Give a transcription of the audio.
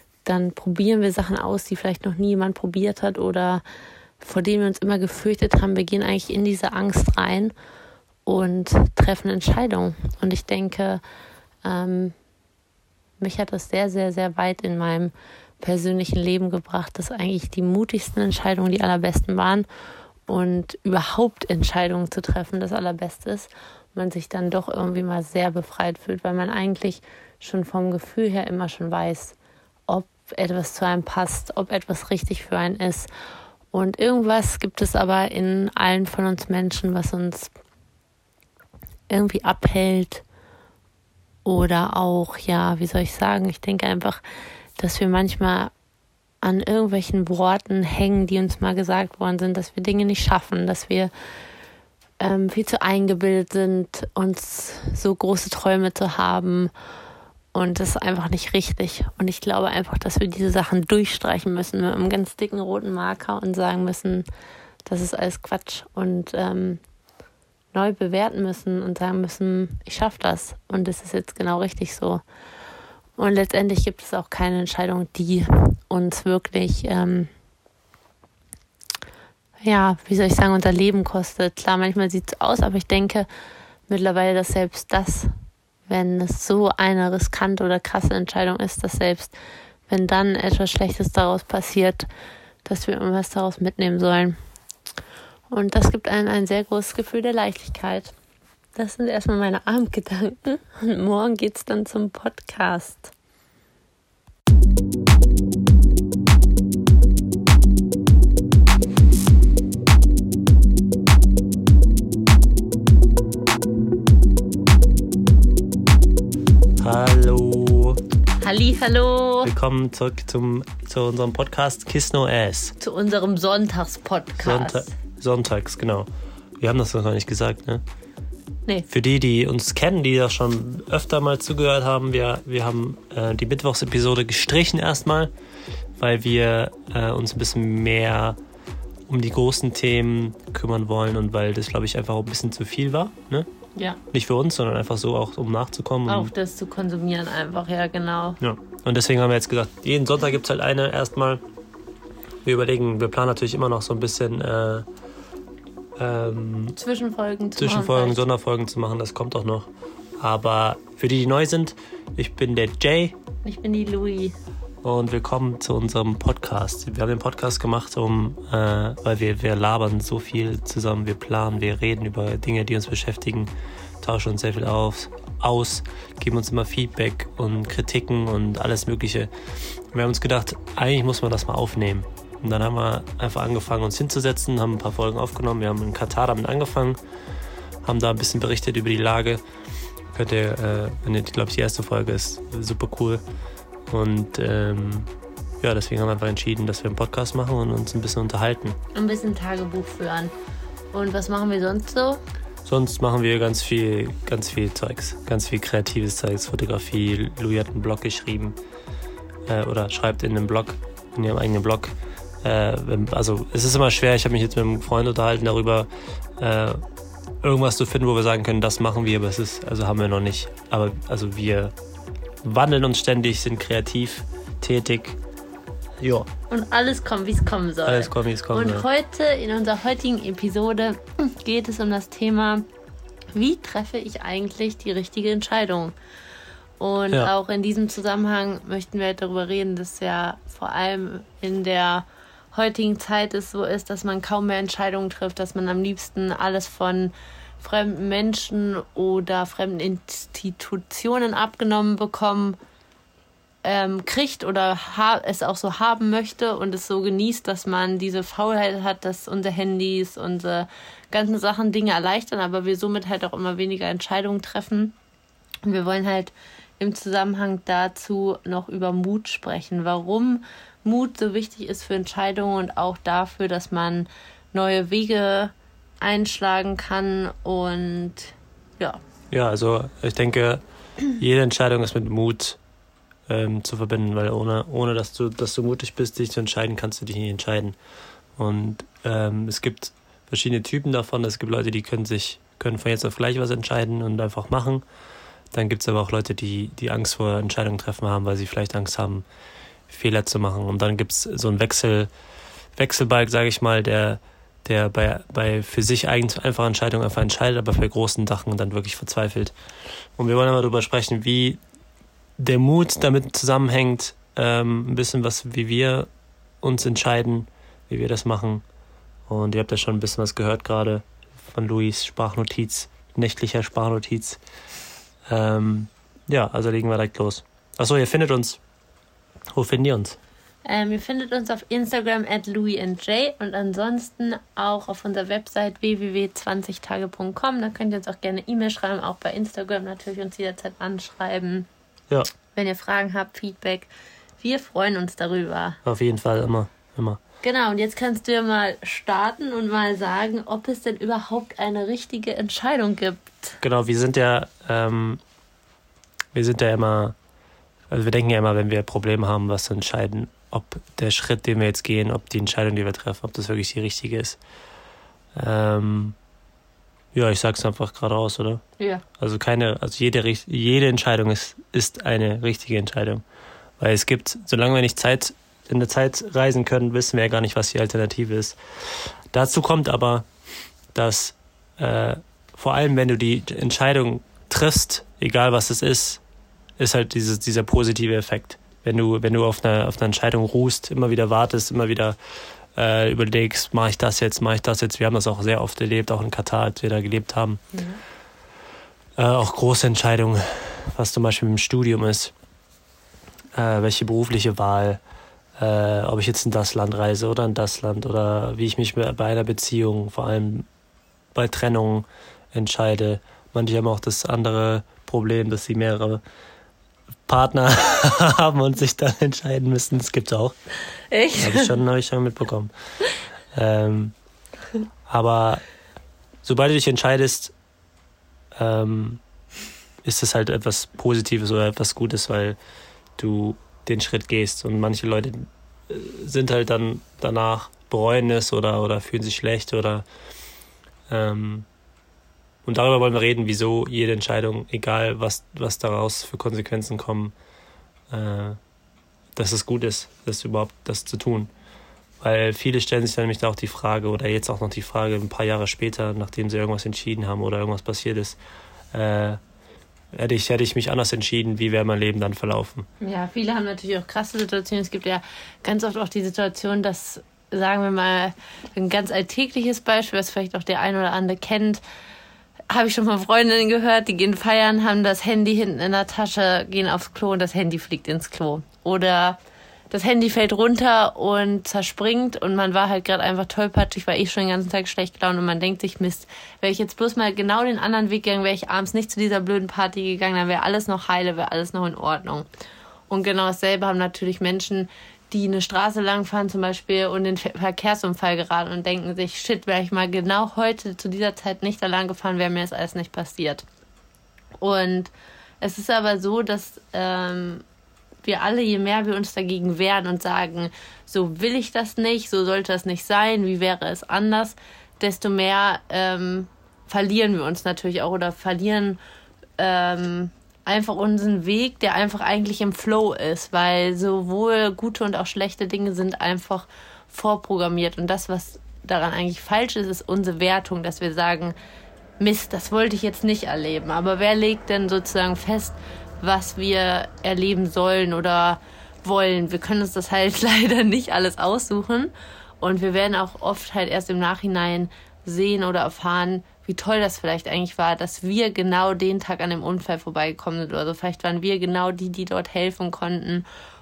dann probieren wir Sachen aus, die vielleicht noch nie jemand probiert hat oder vor denen wir uns immer gefürchtet haben, wir gehen eigentlich in diese Angst rein und treffen Entscheidungen. Und ich denke, ähm, mich hat das sehr, sehr, sehr weit in meinem persönlichen Leben gebracht, dass eigentlich die mutigsten Entscheidungen die allerbesten waren und überhaupt Entscheidungen zu treffen das allerbeste ist. Man sich dann doch irgendwie mal sehr befreit fühlt, weil man eigentlich schon vom Gefühl her immer schon weiß, ob etwas zu einem passt, ob etwas richtig für einen ist und irgendwas gibt es aber in allen von uns Menschen, was uns irgendwie abhält. Oder auch, ja, wie soll ich sagen, ich denke einfach, dass wir manchmal an irgendwelchen Worten hängen, die uns mal gesagt worden sind, dass wir Dinge nicht schaffen, dass wir ähm, viel zu eingebildet sind, uns so große Träume zu haben und das ist einfach nicht richtig. Und ich glaube einfach, dass wir diese Sachen durchstreichen müssen mit einem ganz dicken roten Marker und sagen müssen, das ist alles Quatsch. Und ähm, neu bewerten müssen und sagen müssen, ich schaffe das. Und das ist jetzt genau richtig so. Und letztendlich gibt es auch keine Entscheidung, die uns wirklich, ähm, ja, wie soll ich sagen, unser Leben kostet. Klar, manchmal sieht es aus, aber ich denke mittlerweile, dass selbst das wenn es so eine riskante oder krasse Entscheidung ist, dass selbst wenn dann etwas Schlechtes daraus passiert, dass wir irgendwas daraus mitnehmen sollen. Und das gibt einem ein sehr großes Gefühl der Leichtigkeit. Das sind erstmal meine Abendgedanken. Und morgen geht es dann zum Podcast. Hallo. Halli, hallo. Willkommen zurück zum, zu unserem Podcast Kiss No Ass. Zu unserem Sonntagspodcast. Sonntag, sonntags, genau. Wir haben das noch gar nicht gesagt, ne? Nee. Für die, die uns kennen, die ja schon öfter mal zugehört haben, wir, wir haben äh, die Mittwochsepisode gestrichen erstmal, weil wir äh, uns ein bisschen mehr um die großen Themen kümmern wollen und weil das, glaube ich, einfach ein bisschen zu viel war. Ne? Ja. Nicht für uns, sondern einfach so auch, um nachzukommen. Auch das zu konsumieren einfach, ja, genau. ja. und deswegen haben wir jetzt gesagt, jeden Sonntag gibt es halt eine erstmal. Wir überlegen, wir planen natürlich immer noch so ein bisschen äh, ähm, Zwischenfolgen zu Zwischenfolgen, machen. Sonderfolgen zu machen, das kommt auch noch. Aber für die, die neu sind, ich bin der Jay Ich bin die Louis. Und willkommen zu unserem Podcast. Wir haben den Podcast gemacht, um, äh, weil wir, wir labern so viel zusammen, wir planen, wir reden über Dinge, die uns beschäftigen, tauschen uns sehr viel auf, aus, geben uns immer Feedback und Kritiken und alles Mögliche. Wir haben uns gedacht, eigentlich muss man das mal aufnehmen. Und dann haben wir einfach angefangen, uns hinzusetzen, haben ein paar Folgen aufgenommen. Wir haben in Katar damit angefangen, haben da ein bisschen berichtet über die Lage. Könnt ihr, äh, wenn ihr, glaube ich, die erste Folge ist super cool. Und ähm, ja, deswegen haben wir einfach entschieden, dass wir einen Podcast machen und uns ein bisschen unterhalten. Ein bisschen Tagebuch führen. Und was machen wir sonst so? Sonst machen wir ganz viel, ganz viel Zeugs, ganz viel kreatives Zeugs, Fotografie. Louis hat einen Blog geschrieben äh, oder schreibt in einem Blog, in ihrem eigenen Blog. Äh, also es ist immer schwer. Ich habe mich jetzt mit einem Freund unterhalten darüber, äh, irgendwas zu finden, wo wir sagen können, das machen wir, aber es ist, also haben wir noch nicht. Aber also wir wandeln uns ständig, sind kreativ tätig. Ja, Und alles kommt, wie es kommen soll. alles kommt, wie es kommt. Und ja. heute in unserer heutigen Episode geht es um das Thema, wie treffe ich eigentlich die richtige Entscheidung? Und Ja. auch in diesem Zusammenhang möchten wir darüber reden, dass ja vor allem in der heutigen Zeit es so ist, dass man kaum mehr Entscheidungen trifft, dass man am liebsten alles von fremden Menschen oder fremden Institutionen abgenommen bekommen ähm, kriegt oder es auch so haben möchte und es so genießt, dass man diese Faulheit hat, dass unsere Handys, unsere ganzen Sachen Dinge erleichtern, aber wir somit halt auch immer weniger Entscheidungen treffen. Und wir wollen halt im Zusammenhang dazu noch über Mut sprechen, warum Mut so wichtig ist für Entscheidungen und auch dafür, dass man neue Wege einschlagen kann und ja, Ja, also ich denke, jede Entscheidung ist mit Mut ähm, zu verbinden, weil ohne, ohne dass, du, dass du mutig bist, dich zu entscheiden, kannst du dich nicht entscheiden. Und ähm, es gibt verschiedene Typen davon. Es gibt Leute, die können sich, können von jetzt auf gleich was entscheiden und einfach machen. Dann gibt es aber auch Leute, die, die Angst vor Entscheidungen treffen haben, weil sie vielleicht Angst haben, Fehler zu machen. Und dann gibt es so einen Wechsel, Wechselbalg, sage ich mal, der, der bei, bei für sich eigen- einfachen Entscheidungen einfach entscheidet, aber bei großen Sachen dann wirklich verzweifelt. Und wir wollen aber darüber sprechen, wie der Mut damit zusammenhängt, ähm, ein bisschen was, wie wir uns entscheiden, wie wir das machen. Und ihr habt ja schon ein bisschen was gehört gerade von Luis Sprachnotiz, nächtlicher Sprachnotiz. Ähm, ja, also legen wir direkt los. Achso, ihr findet uns. Wo findet ihr uns? Ähm, ihr findet uns auf Instagram at louisandj und ansonsten auch auf unserer Website www.20tage.com. Da könnt ihr uns auch gerne E-Mail schreiben, auch bei Instagram natürlich uns jederzeit anschreiben. Ja, Wenn ihr Fragen habt, Feedback. Wir freuen uns darüber. auf jeden Fall immer, immer. Genau, und jetzt kannst du ja mal starten und mal sagen, ob es denn überhaupt eine richtige Entscheidung gibt. Genau, wir sind ja, ähm, wir sind ja immer, also wir denken ja immer, wenn wir Probleme haben, was zu entscheiden, ob der Schritt, den wir jetzt gehen, ob die Entscheidung, die wir treffen, ob das wirklich die richtige ist. Ähm, ja, ich sag's einfach geradeaus, oder? Ja. Also keine, also jede, jede Entscheidung ist, ist eine richtige Entscheidung. Weil es gibt, solange wir nicht Zeit, in der Zeit reisen können, wissen wir ja gar nicht, was die Alternative ist. Dazu kommt aber, dass äh, vor allem, wenn du die Entscheidung triffst, egal was es ist, ist halt dieses, dieser positive Effekt. Wenn du, wenn du auf einer, auf einer Entscheidung ruhst, immer wieder wartest, immer wieder äh, überlegst, mache ich das jetzt, mache ich das jetzt. Wir haben das auch sehr oft erlebt, auch in Katar, als wir da gelebt haben. Äh, auch große Entscheidungen, was zum Beispiel im Studium ist, äh, welche berufliche Wahl, äh, ob ich jetzt in das Land reise oder in das Land oder wie ich mich bei einer Beziehung, vor allem bei Trennung entscheide. Manche haben auch das andere Problem, dass sie mehrere Partner haben und sich dann entscheiden müssen. Das gibt's auch. Echt? Habe ich schon, hab ich schon mitbekommen. Ähm, aber sobald du dich entscheidest, ähm, ist es halt etwas Positives oder etwas Gutes, weil du den Schritt gehst. Und manche Leute äh, sind halt dann danach bereuen es oder, oder fühlen sich schlecht oder ähm, und darüber wollen wir reden, wieso jede Entscheidung, egal was, was daraus für Konsequenzen kommen, äh, dass es gut ist, das überhaupt das zu tun. Weil viele stellen sich dann nämlich da auch die Frage, oder jetzt auch noch die Frage, ein paar Jahre später, nachdem sie irgendwas entschieden haben oder irgendwas passiert ist, äh, hätte ich, hätte ich mich anders entschieden, wie wäre mein Leben dann verlaufen? Ja, viele haben natürlich auch krasse Situationen. Es gibt ja ganz oft auch die Situation, dass, sagen wir mal, ein ganz alltägliches Beispiel, was vielleicht auch der ein oder andere kennt, habe ich schon von Freundinnen gehört, die gehen feiern, haben das Handy hinten in der Tasche, gehen aufs Klo und das Handy fliegt ins Klo. Oder das Handy fällt runter und zerspringt und man war halt gerade einfach tollpatschig, war ich schon den ganzen Tag schlecht gelaunt und man denkt sich, Mist, wäre ich jetzt bloß mal genau den anderen Weg gegangen, wäre ich abends nicht zu dieser blöden Party gegangen, dann wäre alles noch heile, wäre alles noch in Ordnung. Und genau dasselbe haben natürlich Menschen, die eine Straße langfahren zum Beispiel und in den Verkehrsunfall geraten und denken sich, shit, wäre ich mal genau heute zu dieser Zeit nicht da lang gefahren, wäre mir das alles nicht passiert. Und es ist aber so, dass ähm, wir alle, je mehr wir uns dagegen wehren und sagen, so will ich das nicht, so sollte das nicht sein, wie wäre es anders, desto mehr ähm, verlieren wir uns natürlich auch oder verlieren ähm, einfach unseren Weg, der einfach eigentlich im Flow ist, weil sowohl gute und auch schlechte Dinge sind einfach vorprogrammiert. Und das, was daran eigentlich falsch ist, ist unsere Wertung, dass wir sagen, Mist, das wollte ich jetzt nicht erleben. Aber wer legt denn sozusagen fest, was wir erleben sollen oder wollen? Wir können uns das halt leider nicht alles aussuchen. Und wir werden auch oft halt erst im Nachhinein sehen oder erfahren, wie toll das vielleicht eigentlich war, dass wir genau den Tag an dem Unfall vorbeigekommen sind oder. Vielleicht waren wir genau die, die dort helfen konnten.